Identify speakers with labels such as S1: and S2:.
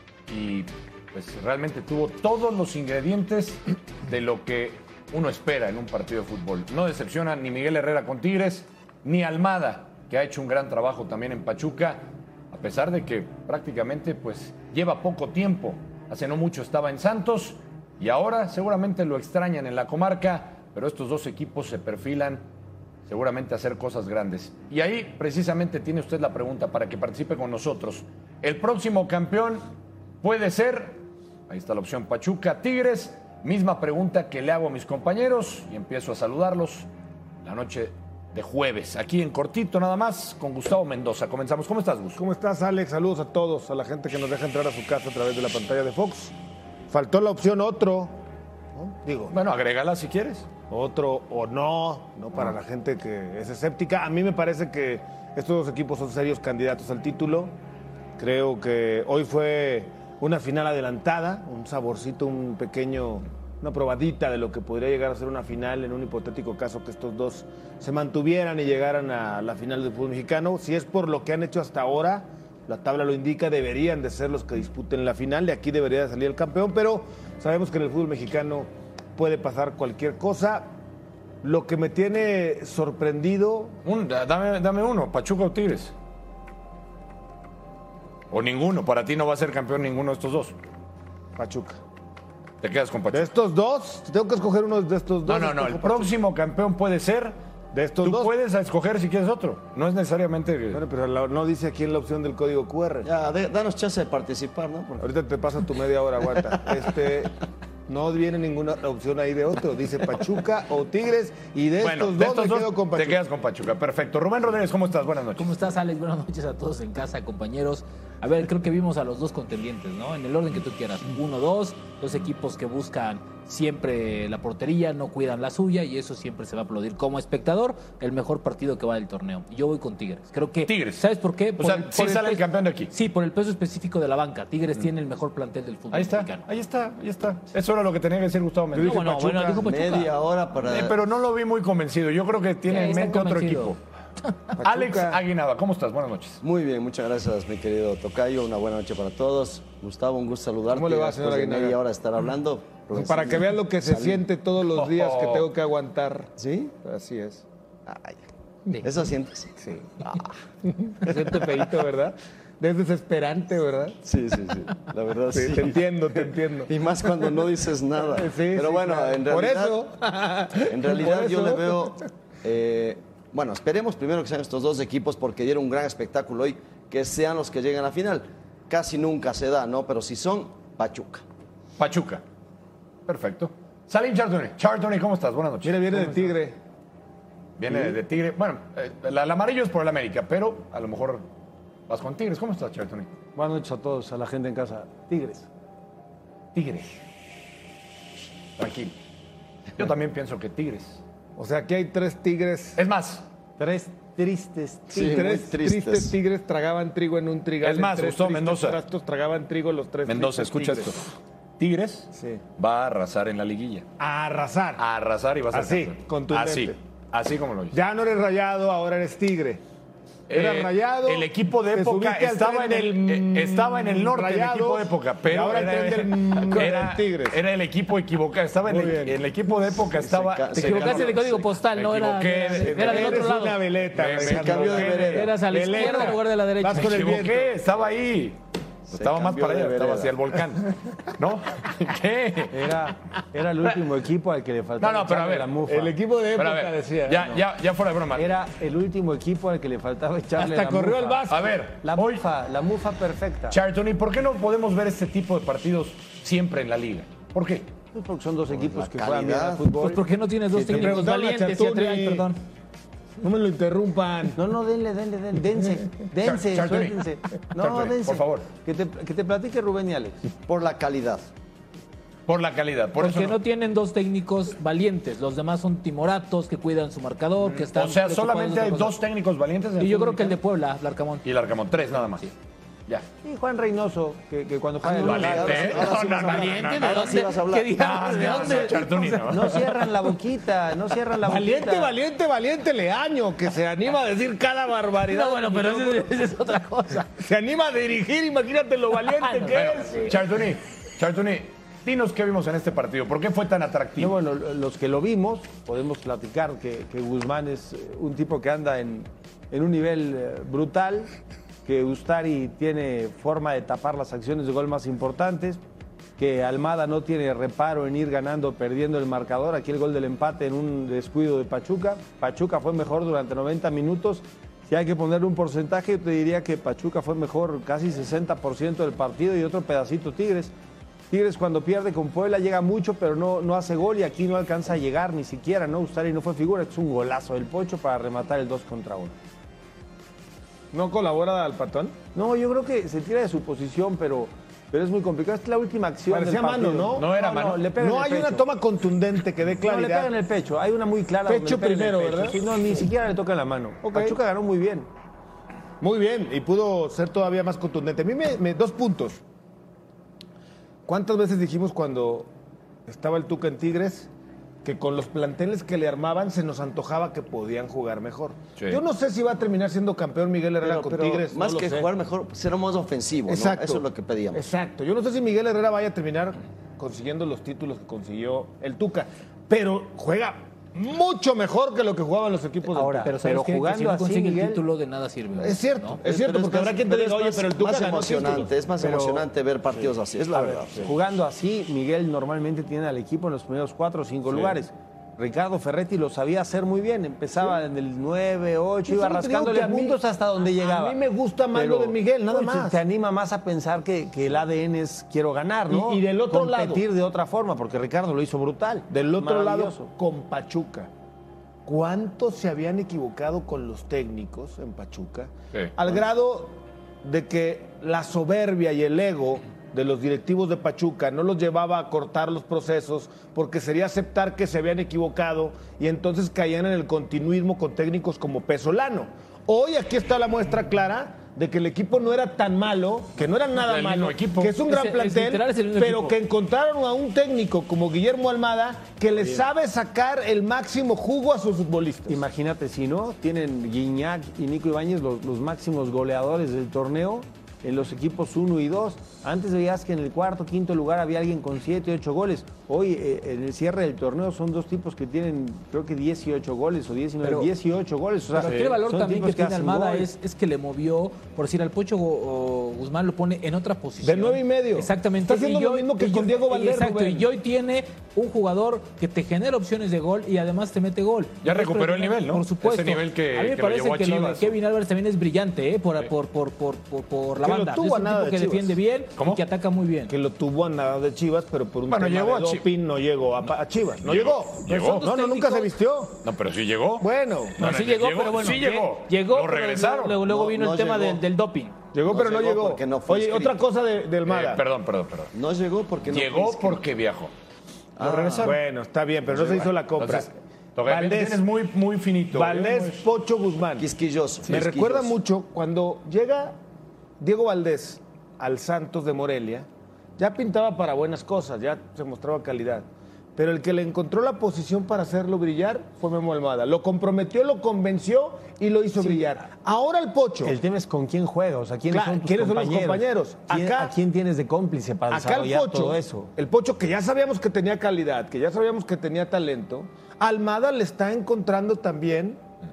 S1: y pues realmente tuvo todos los ingredientes de lo que uno espera en un partido de fútbol. No decepciona ni Miguel Herrera con Tigres, ni Almada, que ha hecho un gran trabajo también en Pachuca, a pesar de que prácticamente pues lleva poco tiempo. Hace no mucho estaba en Santos y ahora seguramente lo extrañan en la comarca, pero estos dos equipos se perfilan seguramente hacer cosas grandes. Y ahí precisamente tiene usted la pregunta para que participe con nosotros. El próximo campeón puede ser, ahí está la opción Pachuca, Tigres, misma pregunta que le hago a mis compañeros y empiezo a saludarlos la noche de jueves, aquí en cortito nada más, con Gustavo Mendoza. Comenzamos, ¿cómo estás Gus?
S2: ¿Cómo estás, Alex? Saludos a todos, a la gente que nos deja entrar a su casa a través de la pantalla de Fox. Faltó la opción otro, ¿no? digo,
S1: Bueno, agrégala si quieres. Ah.
S2: otro o no, no para la gente que es escéptica. A mí me parece que estos dos equipos son serios candidatos al título. Creo que hoy fue una final adelantada, un saborcito, un pequeño, una probadita de lo que podría llegar a ser una final en un hipotético caso que estos dos se mantuvieran y llegaran a la final del fútbol mexicano. Si es por lo que han hecho hasta ahora, la tabla lo indica, deberían de ser los que disputen la final, de aquí debería de salir el campeón, pero sabemos que en el fútbol mexicano puede pasar cualquier cosa. Lo que me tiene sorprendido
S1: Un- da- dame, dame uno, Pachuca o Tigres. O ninguno, para ti no va a ser campeón ninguno de estos dos.
S2: Pachuca.
S1: Te quedas con
S2: De
S1: Pachuca.
S2: estos dos, si tengo que escoger uno de estos
S1: No,
S2: dos.
S1: no, no, el
S2: escojo Pachuca.
S1: próximo campeón puede ser.
S2: De estos
S1: Tú
S2: dos.
S1: puedes escoger si quieres otro. No es necesariamente.
S2: Bueno, pero la- no dice aquí en la opción del código QR.
S3: Ya, de- danos chance de participar, ¿no? Porque-
S2: Ahorita te pasa tu media hora, guata. Este, no viene ninguna opción ahí de otro. Dice Pachuca o Tigres y de
S1: Bueno,
S2: estos
S1: de
S2: dos me
S1: estos
S2: quedo con
S1: te
S2: Pachuca.
S1: quedas con Pachuca. Perfecto. Rubén Rodríguez, ¿cómo estás? Buenas noches.
S4: ¿Cómo estás, Alex? Buenas noches a todos en casa, compañeros. A ver, creo que vimos a los dos contendientes, ¿no? En el orden que tú quieras. Uno, dos, dos equipos que buscan siempre la portería, no cuidan la suya y eso siempre se va a aplaudir. Como espectador, el mejor partido que va del torneo. Y Yo voy con Tigres. Creo que...
S1: Tigres.
S4: ¿Sabes por qué? Por
S1: sea, sí
S4: por
S1: sale el
S4: peso-
S1: campeón de aquí. Mm.
S4: Sí, por el peso específico de la banca. Tigres tiene el mejor plantel del fútbol
S1: Ahí está,
S4: mexicano.
S1: ahí está, ahí está. Eso era lo que tenía que decir Gustavo
S4: No,
S1: Mendoza.
S4: bueno, bueno, dijo Pachuca.
S3: Media hora para.
S1: Eh, pero no lo vi muy convencido. Yo creo que tiene
S4: Ya
S1: en
S4: está
S1: mente otro
S4: convencido.
S1: equipo. Alex Aguinaba, ¿cómo estás? Buenas noches.
S3: Muy bien, muchas gracias, mi querido Tocayo. Una buena noche para todos. Gustavo, un gusto saludarte.
S2: ¿Cómo le va,
S3: Después
S2: señora
S3: de
S2: Aguinaga?
S3: media hora de estar hablando. pues, Profesor,
S2: Para que vean
S1: Oh.
S2: lo que se siente todos los días que tengo que aguantar.
S3: ¿Sí? Ah.
S2: Así es.
S3: Ay,
S4: Sí.
S3: ¿Eso sientes?
S2: Sí. Siento feíto, ¿verdad? Es desesperante, ¿verdad?
S3: Sí, sí, sí. La verdad
S2: Sí,
S3: sí.
S2: te entiendo, te entiendo.
S3: Y más cuando no dices nada.
S2: Sí,
S3: Pero
S2: sí,
S3: bueno,
S2: claro.
S3: Ah, en realidad.
S2: Por eso.
S3: En realidad
S2: Por
S3: yo
S2: eso.
S3: le veo, eh, bueno, esperemos primero que sean estos dos equipos porque dieron un gran espectáculo hoy, que sean los que lleguen a la final. Casi nunca se da, ¿no? Pero si son, Pachuca.
S1: Pachuca. Perfecto. Salim Chartoni. Chartoni, ¿cómo estás? Buenas noches.
S2: Mira, viene de Tigre.
S1: Viene
S3: Mm.
S1: de- de Tigre. Bueno, eh, el, el amarillo es por el América, pero a lo mejor vas con Tigres. ¿Cómo estás, Chartoni?
S5: Buenas noches a todos, a la gente en casa. Tigres.
S1: Tigres. Tranquilo. Yo también pienso que Tigres.
S2: O sea, aquí hay tres tigres.
S1: Es más,
S5: Tres tristes.
S3: Sí,
S2: tres
S3: muy
S2: tristes.
S3: tristes.
S2: tigres tragaban trigo en un trigal.
S1: Es más,
S2: En tres
S1: Gustavo
S2: tristes
S1: Mendoza.
S2: trastos tragaban trigo los tres.
S1: Mendoza, escucha
S2: tristes
S1: esto.
S2: tigres.
S1: Tigres
S2: Sí.
S1: va a arrasar en la liguilla.
S2: A arrasar.
S1: A arrasar y vas a
S2: Así,
S1: alcanzar.
S2: contundente.
S1: Así, así como lo oyes.
S2: Ya no eres rayado, ahora eres tigre. Era
S1: Eh,
S2: rayado.
S1: El equipo de
S2: te
S1: época
S2: subiste al
S1: estaba en
S2: tren
S1: el,
S2: del-
S1: eh, estaba en el norte
S2: Rayados,
S1: el equipo de época,
S2: y
S1: pero
S2: ahora
S1: era,
S2: el tren del- con
S1: era-
S2: el Tigres.
S1: era el equipo equivocado, estaba en
S2: Muy
S1: el,
S2: bien.
S1: el equipo de época estaba
S3: ca-
S4: Te
S3: Se
S4: equivocaste
S3: ganó,
S4: de código
S3: se-
S4: postal,
S1: me
S4: no era,
S1: equivoqué,
S4: era,
S1: de-
S4: era del
S2: Eres
S4: otro lado.
S2: una veleta.
S1: Me- me
S2: Alejandro.
S3: cambió de vereda.
S4: Eras a la
S2: Veleta.
S4: izquierda en lugar de la derecha.
S2: Vas
S1: Me
S2: con el
S1: equivoqué,
S2: viento.
S1: estaba ahí. estaba más
S3: cambió
S1: para
S3: de
S1: allá, estaba
S3: vereda.
S1: hacia el volcán. ¿No? ¿Qué?
S5: Era, era el último equipo al que le faltaba
S1: No, no, pero a
S5: echarle
S1: ver,
S5: la mufa.
S2: El equipo de
S1: Pero
S2: época
S1: a ver,
S2: decía.
S1: ya,
S2: ¿no?
S1: ya, ya fuera de broma.
S5: Era el último equipo al que le faltaba echarle
S2: Hasta
S5: la
S2: corrió
S5: mufa.
S2: el Vasco.
S1: A ver,
S5: La
S1: hoy,
S5: mufa, la mufa perfecta.
S1: Charlton, ¿y por qué no podemos ver este tipo de partidos siempre en la liga? ¿Por qué?
S5: Pues porque son dos equipos que juegan bien
S3: calidad.
S5: al fútbol.
S4: Pues ¿por qué no tienes dos
S5: Sí, te
S4: técnicos
S2: preguntaron a
S4: valientes y a tres?
S2: Chatuni.
S4: Ay, perdón.
S2: No me lo interrumpan.
S5: No, no, denle, denle, denle, dense, dense,
S1: Char- Chartuni.
S5: suéltense. No,
S1: Chartuni,
S5: dense.
S1: por favor.
S5: Que te, que te platique Rubén y Alex.
S3: Por la calidad.
S1: Por la calidad, por
S4: Porque
S1: eso.
S4: no
S1: no.
S4: tienen dos técnicos valientes. Los demás son timoratos que cuidan su marcador, que están.
S1: Mm. O sea,
S4: preocupados
S1: solamente
S4: de
S1: hay
S4: otra
S1: dos
S4: cosa.
S1: técnicos valientes. en
S4: Y yo
S1: fútbol
S4: creo que el de Puebla, Larcamón.
S1: Y el Arcamón, tres nada más. Ya.
S5: Y Juan Reynoso, que, que cuando juega el
S1: Valiente,
S3: ahora sí-
S1: ¿eh?
S3: ahora sí
S1: No,
S3: vas
S1: no,
S3: a hablar.
S4: ¿Valiente? ¿De
S3: Ahora sí
S4: dónde?
S3: vas a hablar.
S4: ¿Qué diablos? ¿De
S1: Ah, No, no,
S4: dónde?
S1: Chartuni, no.
S5: No cierran la boquita, no cierran la
S2: Valiente,
S5: boquita.
S2: valiente, valiente Leaño, que se anima a decir cada barbaridad.
S4: No, bueno, pero esa es- esa es otra cosa.
S2: Se anima a dirigir, imagínate lo valiente que
S1: Bueno,
S2: es.
S1: Chartuni, Chartuni, dinos qué vimos en este partido. ¿Por qué fue tan
S5: No,
S1: atractivo?
S5: bueno, los que lo vimos, podemos platicar que, que Guzmán es eh, un tipo que anda en, en un nivel eh, brutal, que Ustari tiene forma de tapar las acciones de gol más importantes, que Almada no tiene reparo en ir ganando, o perdiendo el marcador, aquí el gol del empate en un descuido de Pachuca. Pachuca fue mejor durante 90 minutos. Si hay que ponerle un porcentaje, yo te diría que Pachuca fue mejor casi 60% del partido y otro pedacito Tigres. Tigres cuando pierde con Puebla llega mucho, pero no, no hace gol y aquí no alcanza a llegar ni siquiera, ¿no? Ustari no fue figura, es un golazo del Pocho para rematar el 2 contra 1.
S2: ¿No colabora al patón?
S5: No, yo creo que se tira de su posición, pero, pero es muy complicado. Esta es la última acción
S2: Parecía
S5: del partido.
S2: mano, ¿no?
S1: No era mano.
S5: le pega en
S2: No
S5: el
S2: hay una
S5: pecho.
S2: toma contundente que dé
S5: No, le pega
S2: claridad.
S5: en el pecho, hay una muy clara. donde
S2: Pecho
S5: le pega en el
S2: primero,
S5: pecho.
S2: ¿verdad?
S5: Sí, no, ni siquiera le toca en la mano.
S2: Ok.
S5: Pachuca ganó muy bien.
S2: Muy bien, y pudo ser todavía más contundente. A mí me, me- dos puntos. ¿Cuántas veces dijimos cuando estaba el Tuca en Tigres que con los planteles que le armaban se nos antojaba que podían jugar mejor?
S1: Sí.
S2: Yo no sé si va a terminar siendo campeón Miguel Herrera
S5: Pero-
S2: con
S5: pero
S2: Tigres.
S3: Más
S2: no lo
S3: que
S2: sé.
S3: jugar mejor, ser más ofensivo, ¿no?
S2: Exacto.
S3: Eso es lo que pedíamos.
S2: Exacto. Yo no sé si Miguel Herrera vaya a terminar consiguiendo los títulos que consiguió el Tuca, pero juega mucho mejor que lo que jugaban los equipos del
S5: Ahora,
S2: Tuca.
S4: Pero, ¿sabes
S5: Pero
S4: qué? Que
S5: jugando
S4: si no
S5: así,
S4: consigue el
S5: Miguel-
S4: título, de nada sirve.
S2: Es cierto,
S4: ¿no?
S2: es
S3: Pero
S2: cierto, porque
S3: más-
S2: habrá quien te
S3: pero
S2: diga,
S3: es
S2: oye,
S3: más-
S2: pero el Tuca
S3: más
S2: ganó títulos".
S3: emocionante, es más
S5: Pero-
S3: emocionante ver partidos así, es la
S5: A ver,
S3: verdad.
S5: Jugando así, Miguel normalmente tiene al equipo en los primeros cuatro o cinco lugares. Ricardo Ferretti lo sabía hacer muy bien. Empezaba en el 9, 8,
S2: Yo
S5: iba
S2: solo te digo
S5: rascándole
S2: que a mí-
S5: puntos hasta donde
S2: a
S5: llegaba.
S2: mí me gusta más lo de Miguel, nada
S5: pues,
S2: más.
S5: Te anima más a pensar que, que el ADN es quiero ganar, ¿no?
S2: Y- y del otro lado.
S5: Competir de otra forma, porque Ricardo lo hizo brutal.
S2: Del otro lado,
S5: Maravilloso.
S2: con Pachuca. ¿Cuántos se habían equivocado con los técnicos en Pachuca?
S1: Sí.
S2: Al grado de que la soberbia y el ego de los directivos de Pachuca no los llevaba a cortar los procesos porque sería aceptar que se habían equivocado y entonces caían en el continuismo con técnicos como Pesolano. Hoy aquí está la muestra clara de que el equipo no era tan malo, que no era nada
S1: el
S2: malo,
S1: mismo equipo.
S2: que es un
S4: Es
S2: gran
S4: el- es
S2: plantel,
S4: literal, es el mismo
S2: pero
S4: equipo.
S2: que encontraron a un técnico como Guillermo Almada que le sabe sacar el máximo jugo a sus futbolistas.
S5: Imagínate si no, tienen Guiñac y Nico Ibáñez los, los máximos goleadores del torneo en los equipos 1 y 2. Antes veías que en el cuarto, quinto lugar había alguien con 7, 8 goles. Hoy eh, en el cierre del torneo son dos tipos que tienen creo que 18 goles o 19,
S4: Pero-
S5: 18 goles. O sea,
S4: Pero aquí el valor
S5: son
S4: también que
S5: tipos
S4: tiene
S5: hacen
S4: Almada
S5: goles.
S4: es, es que le movió, por decir, al Pocho Gu- o Guzmán lo pone en otra posición.
S2: De nueve y medio.
S4: Exactamente.
S2: Está haciendo
S4: Y
S2: lo
S4: hoy-
S2: mismo que
S4: y
S2: con
S4: hoy-
S2: Diego Valdés,
S4: Exacto,
S2: Rubén.
S4: y hoy tiene un jugador que te genera opciones de gol y además te mete gol.
S1: Ya
S4: No es
S1: recuperó el
S4: problema,
S1: nivel, ¿no?
S4: Por supuesto.
S1: Ese nivel que-
S4: a mí me
S1: que lo
S4: parece
S1: llevó a
S4: que lo de
S1: Chivas.
S4: Kevin Álvarez también es brillante, ¿eh? Por, por, por, por, por, por la
S2: Que lo
S4: banda.
S2: tuvo
S4: Es
S2: a
S4: un
S2: nada
S4: tipo
S2: de
S4: que
S2: Chivas.
S4: defiende bien
S1: ¿Cómo?
S4: y que ataca muy bien.
S2: que lo tuvo a nada de Chivas, pero por un
S1: Bueno,
S2: tema
S1: llegó
S2: de
S1: a Chi-
S2: doping no llegó a, pa- a Chivas. No
S1: Llegó,
S2: llegó.
S1: llegó.
S2: No, no, nunca se vistió.
S1: No, pero sí llegó.
S2: Bueno.
S4: No, sí llegó, pero bueno.
S1: Sí
S4: lle-
S1: llegó.
S4: Llegó,
S1: Lo
S4: pero
S1: regresaron.
S4: Luego, luego
S3: No,
S4: vino
S3: no
S4: el tema
S3: llegó.
S4: del, del doping.
S2: Llegó,
S3: No
S2: pero no
S3: llegó
S2: llegó.
S3: porque no fue
S2: Oye,
S3: inscrito.
S2: otra cosa de, del Mada.
S1: Eh, perdón, perdón, perdón.
S3: No llegó porque no.
S1: Llegó
S3: fue inscrito.
S1: porque viajó.
S3: Ah,
S2: Bueno, está bien, pero no se hizo la compra.
S1: Entonces, Todavía
S2: Valdés-
S1: tienes muy, muy finito.
S2: Valdés,
S1: ¿eh?
S2: Pocho, Guzmán.
S3: Quisquilloso.
S2: Me
S3: quisquilloso.
S2: recuerda mucho cuando llega Diego Valdés al Santos de Morelia, ya pintaba para buenas cosas, ya se mostraba calidad. Pero el que le encontró la posición para hacerlo brillar fue Memo Almada. Lo comprometió, lo convenció y lo hizo brillar. Ahora el Pocho.
S5: El tema es con quién juega, o sea, quiénes
S2: Claro,
S5: son tus
S2: ¿quiénes son los
S5: compañeros.
S2: compañeros?
S5: ¿Quién-
S2: Acá-
S5: ¿A quién tienes de cómplice para
S2: Acá el
S5: desarrollar todo
S2: Pocho,
S5: eso?
S2: el Pocho que ya sabíamos que tenía calidad, que ya sabíamos que tenía talento, Almada le está encontrando también